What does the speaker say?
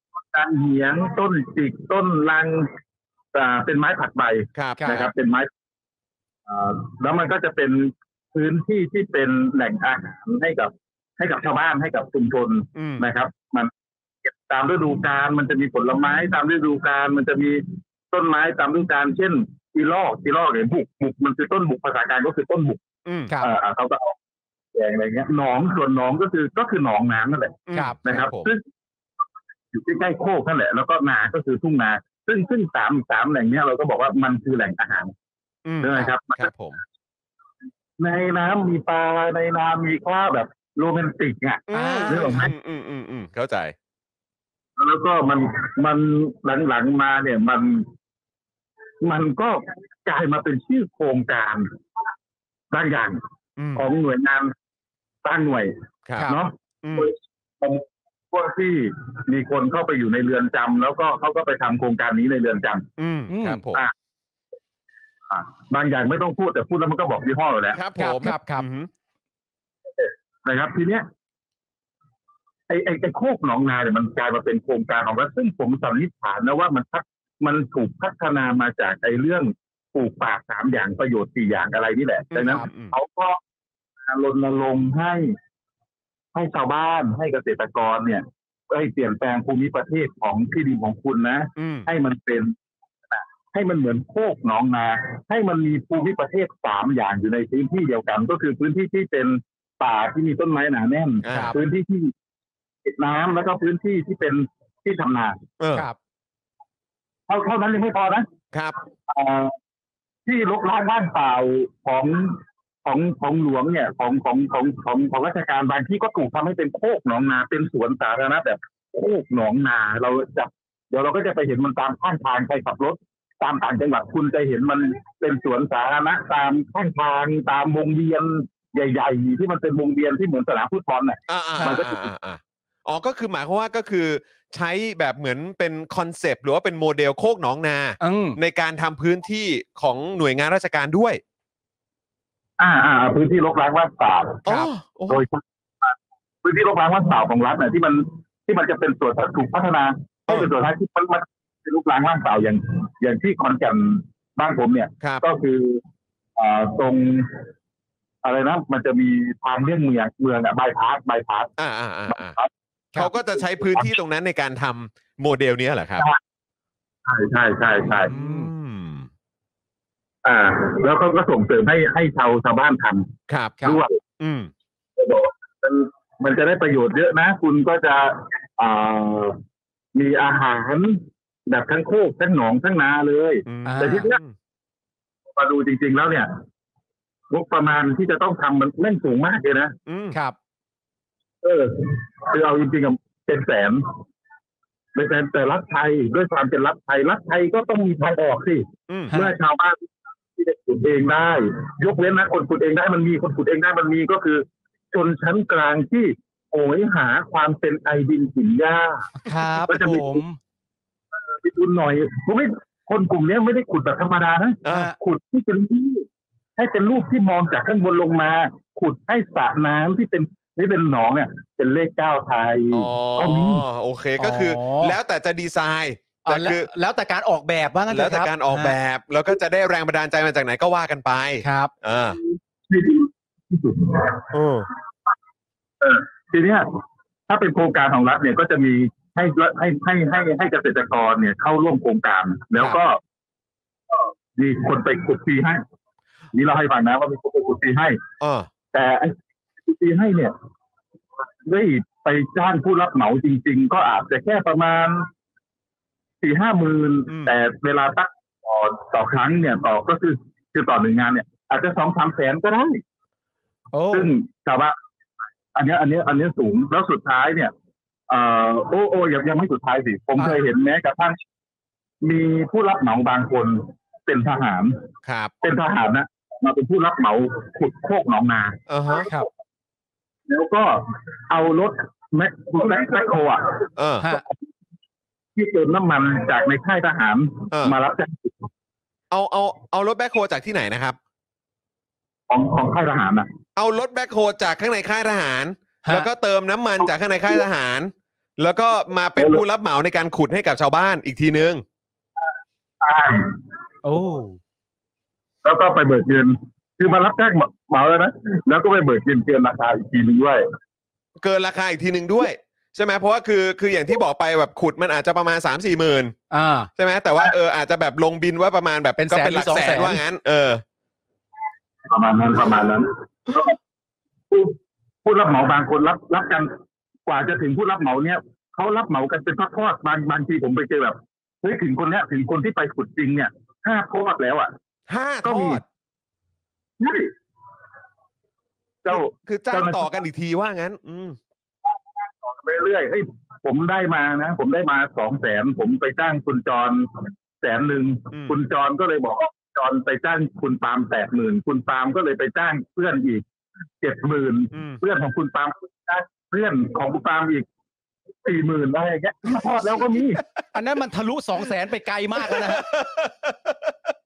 ตันเหียงต้นจิกต้นลังอ่าเป็นไม้ผักใบ ครับ นะครับ เป็นไม้อ่าแล้วมันก็จะเป็นพื้นที่ที่เป็นแหล่งอาหารให้กับ ให้กับชาวบ้านให้กับชุมชน อืม นะครับ มันเก็บตามฤดูกาลมันจะมีผลไม้ตามฤดูกาลมันจะมีต้นไม้ตามฤดูกาลเช่นอีลอกอีลอกหรือบุกบุกมันคือต้นบุกภาษากลางก็คือต้นบุก อืม ครับ อ่าเขาก็เอาแกงอะไรเงี้ยหนองส่วนหนองก็คือก็คือหนองน้ำนั่นแหละ ครับ นะครับ ผม ซึ่งอยู่ใกล้ๆโคกนั่นแหละ แล้วก็นา ก็คือทุ่งนา ซึ่งซึ่งสามสามแหล่งเนี้ยเราก็บอกว่ามันคือแหล่งอาหาร อืม ใช่ไหมครับ ครับผม ในน้ำมีปลาในนามีข้าวแบบโรแมนติกอ่ะ อืม เรื่องของมัน อืมอืมอืมเข้าใจ แล้วก็มันมันหลังๆมาเนี่ยมัน มันก็กลายมาเป็นชื่อโครงการบางอย่าง อืม ของหน่วยงานบางหน่วย ครับ เนาะ อืม พวกที่มีคนเข้าไปอยู่ในเรือนจำแล้วก็เขาก็ไปทำโครงการนี้ในเรือนจำ อืมครับผม อ่ะ อ่ะบางอย่างไม่ต้องพูดแต่พูดแล้วมันก็บอกยี่ห้ออยู่แล้ว ครับ ค ผ รับ ม ครับครับ อืม นะครับ ทีเนี้ยไอ้ไอ้ไอ้โคกหนองนาเนี่ยมันกลายมาเป็นโครงการของรัฐซึ่งผมสันนิษฐานนะว่ามันพักมันถูกพัฒนามาจากไอ้เรื่องปลูกป่าสามอย่างประโยชน์สี่อย่างอะไรนี่แหละดังนั้น ครับอืม เขาก็รณรงค์ให้ ให้ชาวบ้านให้เกษตรกรเนี่ยไอ้เปลี่ยนแปลงภูมิประเทศของที่ดินของคุณนะ อืม ให้มันเป็น ให้มันเหมือนโคกหนองนา ให้มันมีภูมิประเทศสามอย่างอยู่ในพื้นที่เดียวกัน ก็คือพื้นที่ที่เป็นป่าที่มีต้นไม้หนาแน่น อ่า พื้นที่ที่ติดน้ำแล้วก็พื้นที่ที่เป็นที่ทำนา เออ ครับ เท่าเท่านั้นยังไม่พอนะครับ เอ่อที่รกร้างว่างเปล่าของของของหลวงเนี่ย ของของของของของราชการบางที่ก็ถูกทำให้เป็นโคกหนองนา เป็นสวนสาธารณะแบบโคกหนองนา เราจะเดี๋ยวเราก็จะไปเห็นมันตามข้างทางใครขับรถ ตามต่างจังหวัดคุณจะเห็นมันเป็นสวนสาธารณะตามข้างทางตามวงเวียนใหญ่ๆที่มันเป็นวงเวียนที่เหมือนสนามฟุตบอลน่ะ อ่าอ่า มันก็ อ่าอ่าอ่าอ๋อก็คือหมายความว่าก็คือใช้แบบเหมือนเป็นคอนเซปต์หรือว่าเป็นโมเดลโคกหนองนา อืม ในการทำพื้นที่ของหน่วยงานราชการด้วย อ่าอ่าพื้นที่รกร้างว่างเปล่า อ๋อโอ้ โดยพื้นที่รกร้างว่างเปล่าของรัฐน่ะที่มันที่มันจะเป็นส่วนถูกพัฒนาให้เป็นส่วนท้ายที่มันมันเป็นรกร้างว่างเปล่าอย่าง อย่างที่คอนแก่นบ้านผมเนี่ย ครับ ก็คืออ่าตรง อะไรนะมันจะมีทางเลี่ยงเมืองเมืองอะบายพาสบายพาส อ่าอ่าอ่าอ่าเขาก็จะใช้พื้นที่ตรงนั้นในการทำโมเดลเนี้ยเหรอครับ ใช่ใช่ใช่ใช่ อืม อ่า แล้วก็ก็ส่งเสริมให้ให้ชาวชาวบ้านท ครับครั ำ บ ด้วย อืม บอกว่ามันมันจะได้ประโยชน์เยอะนะ คุณก็จะอ่ามีอาหารแบบทั้งโคกทั้งหนองทั้งนาเลย อืม อ่า แต่ที่เนี้ย มาดูจริง ๆ แล้วเนี่ยงบประมาณที่จะต้องทำมันแม่งสูงมากเลยนะ อืม ครับ เออคือเอาจริงๆอะเป็นแสนเป็นแสนแต่รัฐไทยด้วยความเป็นรัฐไทยรัฐไทยก็ต้องมีทางออกสิ อืม เมื่อชาวบ้านที่จะขุดเองได้ ยกเว้นนะคนขุดเองได้มันมีคนขุดเองได้มันมีก็คือ ชนชั้นกลางที่โหยหาความเป็นไอดินหินหญ้า ครับ ก็จะมี ผม ไปทุนหน่อยผมไม่คนกลุ่มเนี้ยไม่ได้ขุดแบบธรรมดานะ อ่า ขุดที่เป็นที่ให้เป็นรูปที่มองจากข้างบนลงมา ขุดให้สระน้ำที่เป็นที่เป็นหนองเนี่ย เป็นเลขเก้าไทย อ๋อโอเคก็คืออแล้วแต่จะดีไซน์แต่ อ่ะแล้ว คือ แล้วแต่การออกแบบว่างั้นเถ แล้ว อะ แต่ คบ การออกแบบแล้วก็จะได้แรงบันดาลใจมาจากไหนก็ว่ากันไป ครับ อ่า ที่ดีที่สุด เออ ทีเนี้ยถ้าเป็นโครงการของรัฐเนี่ยก็จะมีให้ให้ให้ให้ให้เกษตรกรเนี่ยเข้าร่วมโครงการ แล้วก็ก็มีคนไปขุดฟรีให้ นี่เราให้ฟังนะว่ามีคนไปขุดฟรีให้ เออ แต่ไอ้ขุดฟรีให้เนี่ยได้ไปจ้างผู้รับเหมาจริง ๆ ก็อาจจะแค่ประมาณสี่ห้าหมื่นแต่เวลาตั้งต่อต่อครั้งเนี่ยต่อก็คือคือต่อหนึ่งงานเนี่ย อาจจะสองสามแสนก็ได้ โอ้ ซึ่งชาวบ้านอันเนี้ยอันเนี้ยอันเนี้ยสูงแล้วสุดท้ายเนี่ยเอ่อโอ้โอ้ยังยังไม่สุดท้ายสิ ผมเคยเห็นแม้กระทั่งมีผู้รับเหมาบางคนเป็นทหาร ครับ เป็นทหารนะมาเป็นผู้รับเหมาขุดโคกหนองนา อ่าฮะ ครับ แล้วก็เอารถแมคแม็กแมคโครอ่ะ เออ ฮะ ที่เติมน้ำมันจากในค่ายทหาร เออ มารับจาก เอาเอาเอารถแบ็คโฮจากที่ไหนนะครับ ของของค่ายทหารอ่ะ เอารถแบ็คโฮจากข้างในค่ายทหาร แล้วก็เติมน้ำมันจากข้างในค่ายทหาร แล้วก็มาเป็นผู้รับเหมาในการขุดให้กับชาวบ้านอีกทีนึง โอ้ แล้วก็ไปเบิกเงินคือมารับแจ้งเหมาแล้วนะแล้วก็ไปเบิกเงินเกินราคาอีกทีหนึงด้วย เกินราคาอีกทีนึงด้วยใช่ไหมเพราะว่าคือคืออย่างที่บอกไปแบบขุดมันอาจจะประมาณ 3 4มสี่หมื่น อ่า ใช่ไหมแต่ว่าเอออาจจะแบบลงบินว่าประมาณแบบ เป็นแสก็นเป็นหลัก หรือสอง แส แส น น ว่างั้น เออ ประมาณนั้นประมาณนั้นผู้ผู้รับเหมาบางคนรับรับกันกว่าจะถึงผู้รับเหมาเนี่ยเขารับเหมากันเป็นทอดๆบางบางทีผมไปเจอแบบเฮ้ยถึงคนเนี้ยถึงคนที่ไปขุดจริงเนี่ยห้าทอดแล้วอ่ะ ห้าท ก็มี อด ใช่เจ้า คือจ้างต่อกันอีกทีว่างั้น อืม ไปเรื่อยเฮ้ยผมได้มานะผมได้มาสองแสนผมไปจ้างคุณจรแสนหนึ่ง อืม คุณจรก็เลยบอกว่าจรไปจ้างคุณปาล์มแปดหมื่นคุณปาล์มก็เลยไปจ้างเพื่อนอีกเจ็ดหมื่น อืม เพื่อนของคุณปาล์มได้เพื่อนของคุณปาล์มอีกสี่หมื่นอะไรอย่างเงี้ยทอดแล้วก็มี อันนั้นมันทะลุสองแสนไปไกลมากแล้วนะฮะ